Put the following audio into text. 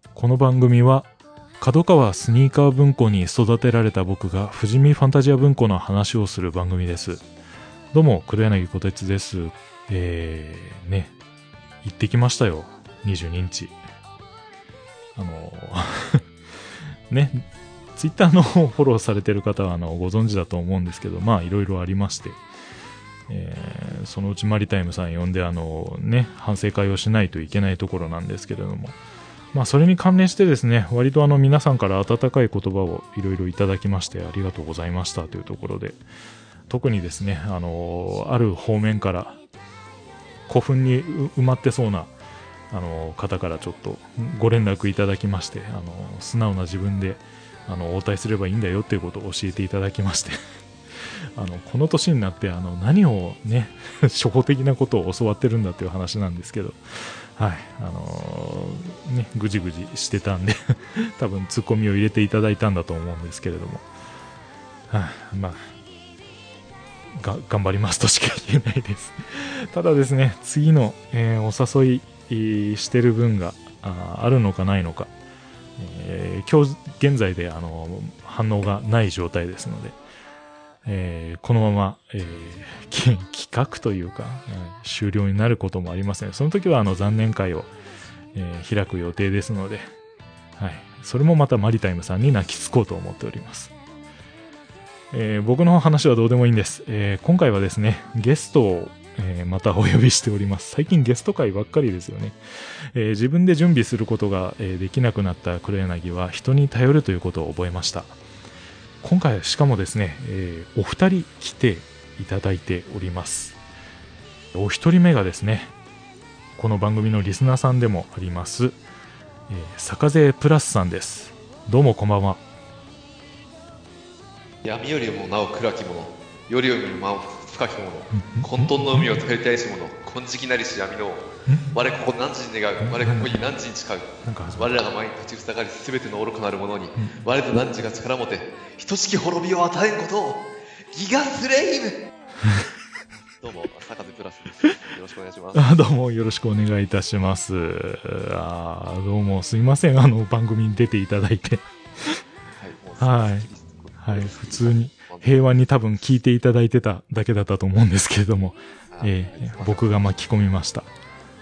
この番組は、角川スニーカー文庫に育てられた僕が富士見ファンタジア文庫の話をする番組です。どうも、黒柳小鉄です。えー、ね、行ってきましたよ。22日。あの、 ね、ツイッターのフォローされてる方はあのご存知だと思うんですけど、まあいろいろありまして、えーそのうちマリタイムさん呼んで、あのね、反省会をしないといけないところなんですけれども、まあ、それに関連してですね、割とあの皆さんから温かい言葉をいろいろいただきまして、ありがとうございましたというところで、特にですね、あの、ある方面から古墳にう埋まってそうな、あの方からちょっとご連絡いただきまして、あの素直な自分であの応対すればいいんだよっていうことを教えていただきまして、あのこの年になってあの何をね 初歩的なことを教わってるんだという話なんですけど、はいあのーね、ぐじぐじしてたんで 多分ツッコミを入れていただいたんだと思うんですけれども、はいまあが頑張りますとしか言えないです ただですね次の、えーお誘いえーしてる分があーあるのかないのか、えー今日現在であの反応がない状態ですのでえーこのまま、えーき企画というか、うん終了になることもありません、その時はあの残念会を、えー開く予定ですので、はい、それもまたマリタイムさんに泣きつこうと思っております、えー僕の話はどうでもいいんです、えー今回はですねゲストを、えーまたお呼びしております最近ゲスト会ばっかりですよね、えー自分で準備することが、えーできなくなった黒柳は人に頼るということを覚えました今回しかもですね、えーお二人来ていただいておりますお一人目がですねこの番組のリスナーさんでもあります、えー、坂勢プラスさんですどうもこんばんは闇よりもなお暗き者夜よりもなお深き者混沌の海を照りたいし者金色なりし闇の王我ここ何時に願う我ここに何時に誓うなんか我らが前に立ちふさがり全ての愚かなる者に我と何時が力もて等しき滅びを与えんことをギガ スレイムどうも坂瀬プラスですよろしくお願いします あどうもよろしくお願いいたしますあーどうもすいませんあの番組に出ていただいてはいはいもうすっきりしてはい普通に平和に多分聞いていただいてただけだったと思うんですけれども、はいえー僕が巻き込みました